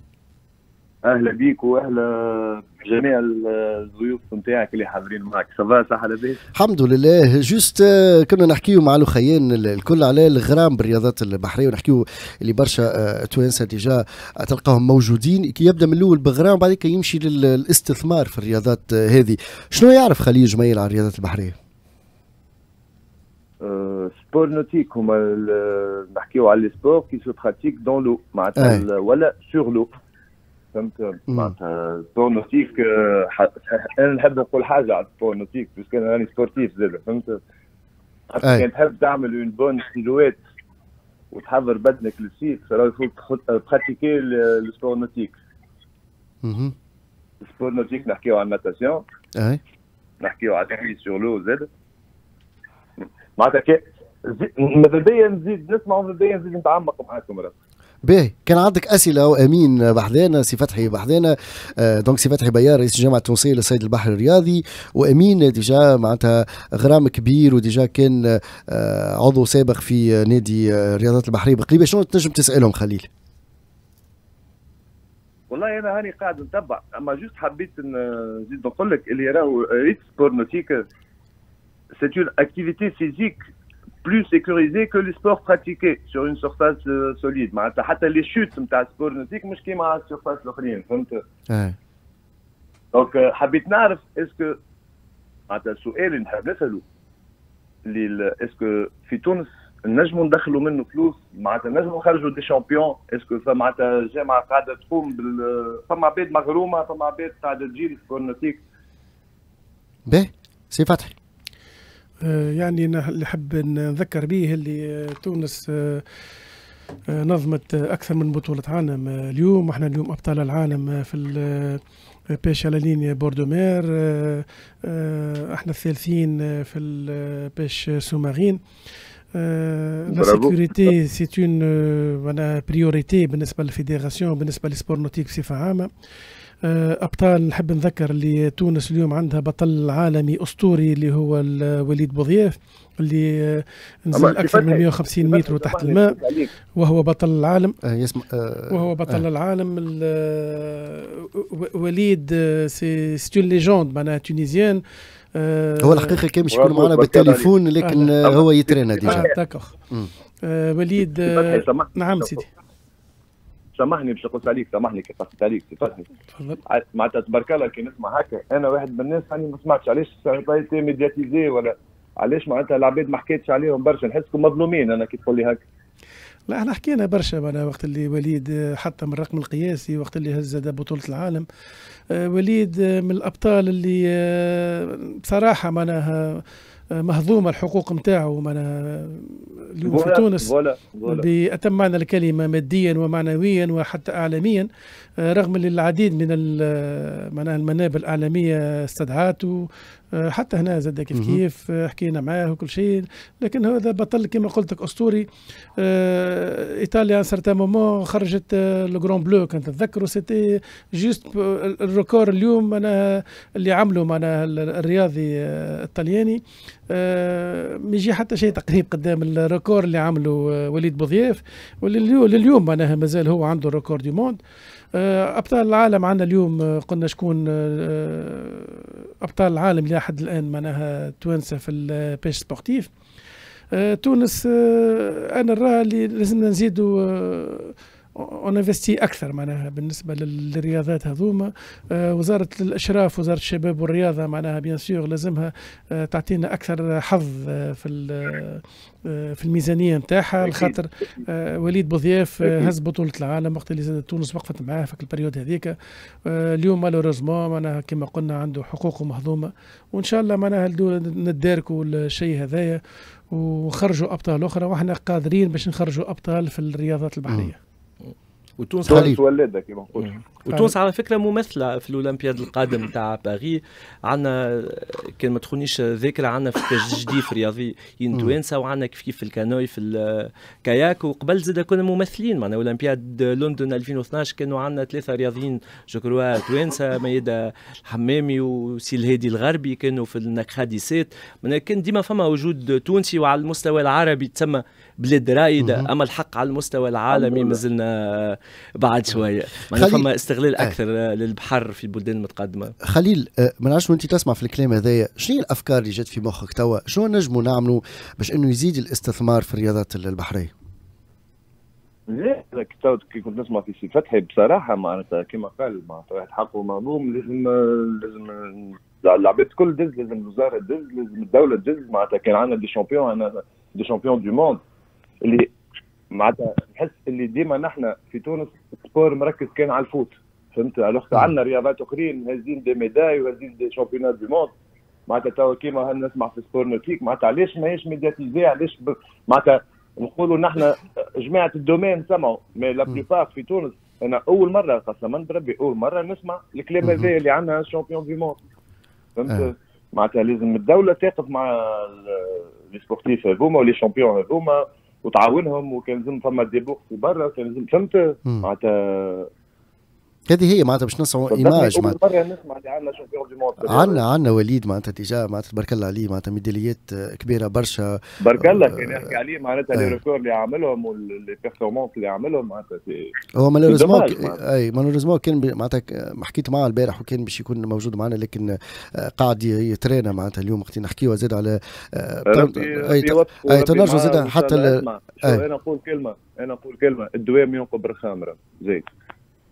أهلا بيك وأهلا جميع الضيوف نتاعك اللي حاضرين معك. صباح صحه لاباس الحمد لله. جوست آه، كنا نحكيو مع الأخيين الكل على الغرام بالرياضات البحرية ونحكيو اللي برشا آه، توانسة ديجا تلقاهم موجودين. كي يبدأ من الأول بغرام بعد يمشي للاستثمار في الرياضات آه، هذه. شنو يعرف خليل جميل على الرياضات البحرية؟ سبور نوتيك هما نحكيو على السبور كي سو براتيك دون لو معناتها ولا سور لو فهمت معناتها سبور نوتيك أنا نحب نقول حاجة على سبور نوتيك بس أنا راني سبورتيف زاد فهمت كان تحب تعمل اون بون سيلويت وتحضر بدنك للصيف راه يفوت براتيكي السبور نوتيك السبور نوتيك نحكيو على الناتاسيون. نحكيو على التحويل سور لو زاد معناتها ماذا بيا نزيد نسمع وماذا بيا نزيد نتعمق معاكم راه باهي. كان عندك أسئلة وأمين بحذانا سي فتحي بحذانا آه دونك سي فتحي بيار رئيس الجامعة التونسية للصيد البحري الرياضي وأمين ديجا معناتها غرام كبير وديجا كان آه عضو سابق في نادي الرياضات البحرية بقليبه شنو تنجم تسألهم خليل؟ والله أنا هاني قاعد نتبع. أما جوست حبيت نزيد نقول لك اللي راهو ريت سبور نوتيك سي اون اكتيفيتي فيزيك plus sécurisé que les sports pratiqués sur une surface euh, solide. معناتها حتى لي شوت نتاع سبور نوتيك مش كيما على السيرفاس الاخرين فهمت؟ دونك حبيت نعرف اسكو معناتها السؤال اللي نحب نساله اللي اسكو في تونس نجموا ندخلوا منه فلوس معناتها نجموا نخرجوا دي شامبيون اسكو معناتها جامعه قاعدة تقوم بال فما عباد مغرومه فما عباد قاعدة تجي سبور نوتيك باهي سي فتحي آه، يعني اللي حب نذكر به اللي تونس آه، آه، نظمت أكثر من بطولة عالم اليوم. إحنا اليوم أبطال العالم في بيش على لينيا بوردو مير إحنا الثالثين في البيش سومارين. لا سيكوريتي سي اون بريوريتي بالنسبة للفيدراسيون بالنسبة للسبور نوتيك بصفة عامة. أبطال نحب نذكر اللي تونس اليوم عندها بطل عالمي أسطوري اللي هو وليد بوضياف اللي نزل أكثر من 150 متر تحت الماء وهو بطل العالم. آه يسمع آه وهو بطل آه العالم وليد سي ستون ليجوند معناها تونيزيان هو الحقيقة كان مش يكون معنا بالتليفون لكن هو يترينا ديجا. وليد نعم سيدي. سامحني باش نقص عليك سامحني كي قصت عليك فتحي معناتها تبارك الله كي نسمع هكا أنا واحد من الناس راني ما سمعتش علاش ميدياتيزي ولا علاش معناتها العباد ما حكيتش عليهم برشا؟ نحسكم مظلومين أنا كي تقول لي هكا. لا إحنا حكينا برشا معناها وقت اللي وليد حتى من الرقم القياسي وقت اللي هز بطولة العالم. وليد من الأبطال اللي بصراحة معناها مهضومه الحقوق نتاعو اليوم في تونس بأتم معنى الكلمة ماديا ومعنويا وحتى أعلاميا رغم إن العديد من معناها المنابر الإعلامية استدعاته حتى هنا زاد كيف كيف حكينا معاه وكل شيء. لكن هذا بطل كما قلت لك أسطوري إيطاليا سارتان مومون خرجت لو جرون بلو كنت تتذكروا؟ سيتي جوست الريكور اليوم أنا اللي عمله معنا الرياضي الطلياني. ما يجي حتى شيء تقريب قدام الريكور اللي عمله وليد بوضياف. ولليوم معناها مازال هو عنده الريكور دي موند أبطال العالم عندنا اليوم قلنا شكون أبطال العالم إلى حد الآن معناها توانسة في البيش سبورتيف. تونس أنا نراها اللي لازمنا نزيدوا اونفستي أكثر معناها بالنسبة للرياضات هذوما وزارة الأشراف وزارة الشباب والرياضة معناها بيان سور لازمها تعطينا أكثر حظ في في الميزانية نتاعها. لخاطر وليد بوضياف هز بطولة العالم وقت اللي زادت تونس وقفت معاه في البريود هذيك. اليوم مالوريزمون معناها كما قلنا عنده حقوقه مهضومة. وإن شاء الله معناها نداركوا الشيء هذايا وخرجوا أبطال أخرى. وإحنا قادرين باش نخرجوا أبطال في الرياضات البحرية. Mm. وتونس تونس ولاده كما نقول. وتونس على فكرة ممثلة في الأولمبياد القادم تاع باريس. عندنا كان ما تخونيش ذاكره عندنا في تجديف رياضيين توانسه وعندنا كيف كيف في الكانوي في الكاياك وقبل زاد كنا ممثلين معنا أولمبياد لندن 2012 كانوا عندنا ثلاثة رياضيين جو كروا توانسه ميادة الحمامي وسي الهادي الغربي كانوا في النكخاديسات كان ديما فما وجود تونسي وعلى المستوى العربي تسمى بلاد رائدة. أما الحق على المستوى العالمي مازلنا بعد شوية معناها فما استغلال أكثر آه. للبحر في البلدان المتقدمة. خليل ما نعرفش وأنت تسمع في الكلام هذايا شنو الأفكار اللي جات في مخك توا؟ شنو نجموا نعملوا باش إنه يزيد الاستثمار في الرياضات البحرية؟ لا كي كنت نسمع في سي فتحي بصراحة معناتها كما قال معناتها واحد حقه مهضوم لازم لازم العباد الكل دز لازم الوزاره دز لازم الدولة دز معناتها كان عندنا دي شامبيون عندنا دي شامبيون دو موند اللي معناتها نحس اللي ديما نحن في تونس السبور مركز كان على الفوت. فهمت؟ الوقت عندنا رياضات أخرين هازين دي ميداي وهازين دي شامبيونات دو موند معناتها توا كيما نسمع في سبور نوتيك معناتها علاش ماهيش ميدياتيزي علاش معناتها نقولوا نحن جماعة الدومين سمعوا. مي لا بلوبار في تونس أنا أول مرة قسما بربي أول مرة نسمع الكلام هذا اللي عندنا شامبيون دو موند فهمت؟ معناتها لازم الدولة تقف مع لي سبورتيف هذوما ولي شامبيون هذوما وتعاونهم وكان لازم فما ديبوك في برا كان لازم فهمت؟ معناتها هذه هي معناتها باش نصنعوا إيماج معناتها. مرة نسمع اللي عندنا شامبيون دي موند عندنا عندنا وليد معناتها ديجا معناتها تبارك الله عليه معناتها ميداليات كبيرة برشا. بارك الله كان يحكي عليه معناتها لي ريكور اللي عملهم واللي بيرفورمانس اللي عملهم معناتها هو مالوريزمون أي مالوريزمون كان معناتها حكيت معاه البارح وكان باش يكون موجود معنا لكن قاعد يترينا معناتها اليوم وقت نحكيو زاد على أي أي زاد حتى أنا نقول كلمة أنا نقول كلمة الدوام ينقب الخامره زيد